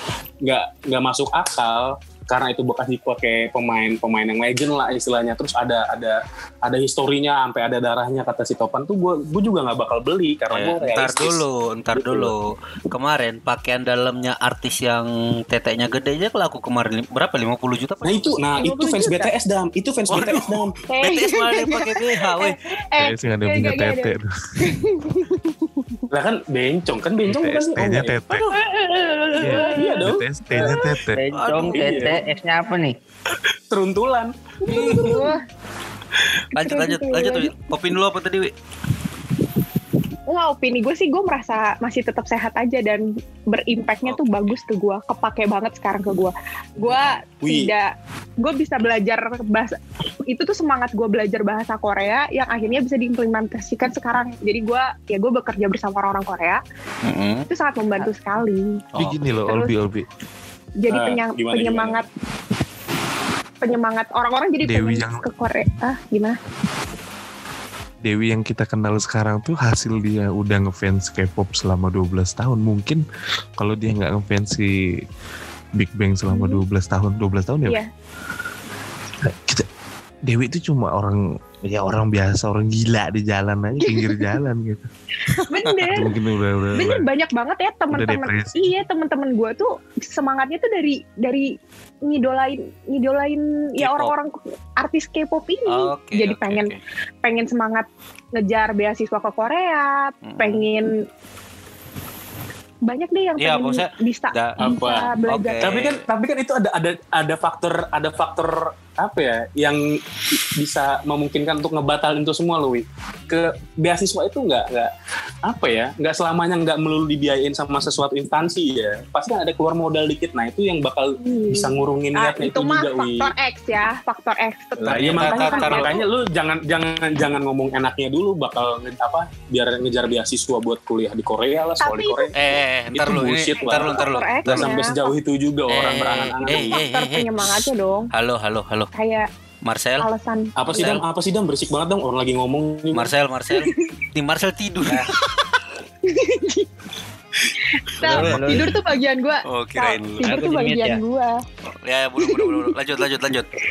nggak nggak masuk akal karena itu bekas dipakai pemain-pemain yang legend lah istilahnya terus ada ada ada historinya sampai ada darahnya kata si Topan tuh gua gua juga nggak bakal beli karena Eh, gua ntar dulu, ntar Gitu dulu. Kemarin pakaian dalamnya artis yang teteknya gede aja laku kemarin lim- berapa? 50 juta? nah itu nah 50 itu fans juta. BTS dam itu fans Waduh. BTS dam eh, BTS malah yang pakai BH, weh. eh sih nggak ada punya tete. lah kan bencong kan bencong bukan sih BTS-nya Oh, tete. iya dong BTS-nya tete. Bencong, iya. tete, S-nya apa nih? teruntulan Wah, Lanjut, lanjut, lanjut. Wi. Opini lu apa tadi, Wi? Wah, opini gue sih gue merasa masih tetap sehat aja dan berimpactnya tuh bagus ke gue, kepake banget sekarang ke gue. Gue tidak, gue bisa belajar bahasa, itu tuh semangat gue belajar bahasa Korea yang akhirnya bisa diimplementasikan sekarang. Jadi gue, ya gue bekerja bersama orang-orang Korea, Mm-mm. itu sangat membantu sekali. Tapi gini loh, Terus- Olbi, Olbi. Jadi Ah, penyang- gimana, penyemangat, penyemangat orang-orang jadi Dewi pengen yang- ke Korea. Ah, gimana? Dewi yang kita kenal sekarang tuh hasil dia udah ngefans K-pop selama 12 tahun. Mungkin kalau dia nggak ngefans si Big Bang selama 12 tahun, 12 tahun ya. Iya. Kita Dewi itu cuma orang ya orang biasa, orang gila di jalan aja pinggir jalan gitu. bener Mungkin udah udah, bener banyak banget ya teman-teman iya teman-teman gue tuh semangatnya tuh dari dari ngidolain ngidolain ya orang-orang artis K-pop ini Oke. jadi oke, pengen oke. pengen semangat ngejar beasiswa ke Korea Mm. pengen banyak deh yang Iya, pengen maksudnya bisa da- bisa apa? belajar Oke. Tapi kan tapi kan itu ada ada ada faktor ada faktor apa ya yang bisa memungkinkan untuk ngebatalin itu semua loh Wi. Ke beasiswa itu nggak nggak apa ya nggak selamanya nggak melulu dibiayain sama sesuatu instansi ya. Pasti kan ada keluar modal dikit. Nah itu yang bakal Hmm. bisa ngurungin Ah, niatnya itu itu, mah juga Wi. faktor X ya faktor X Lah iya Tar- makanya, tar- makanya lu jangan jangan jangan ngomong enaknya dulu bakal apa biar ngejar beasiswa buat kuliah di Korea lah soal Tapi di Korea. Eh, eh, ntar Itu lu ini, bullshit ntar lu, lah. ntar lu. Gak ya. sampai sejauh itu juga orang Eh, berangan-angan. eh, eh, eh, eh. penyemangatnya dong Halo, halo, halo. Kayak Marcel, alasan Apa sih. Dam? Apa sih Dam? Berisik banget dong orang lagi ngomong. juga. Marcel, Marcel. Nih Marcel tidur. Nah, halo. tidur tuh bagian gua Oh, kirain lu. tidur Aku tuh di bagian ya? gua Ya, ya, buru, buru, buru. Lanjut, lanjut, lanjut.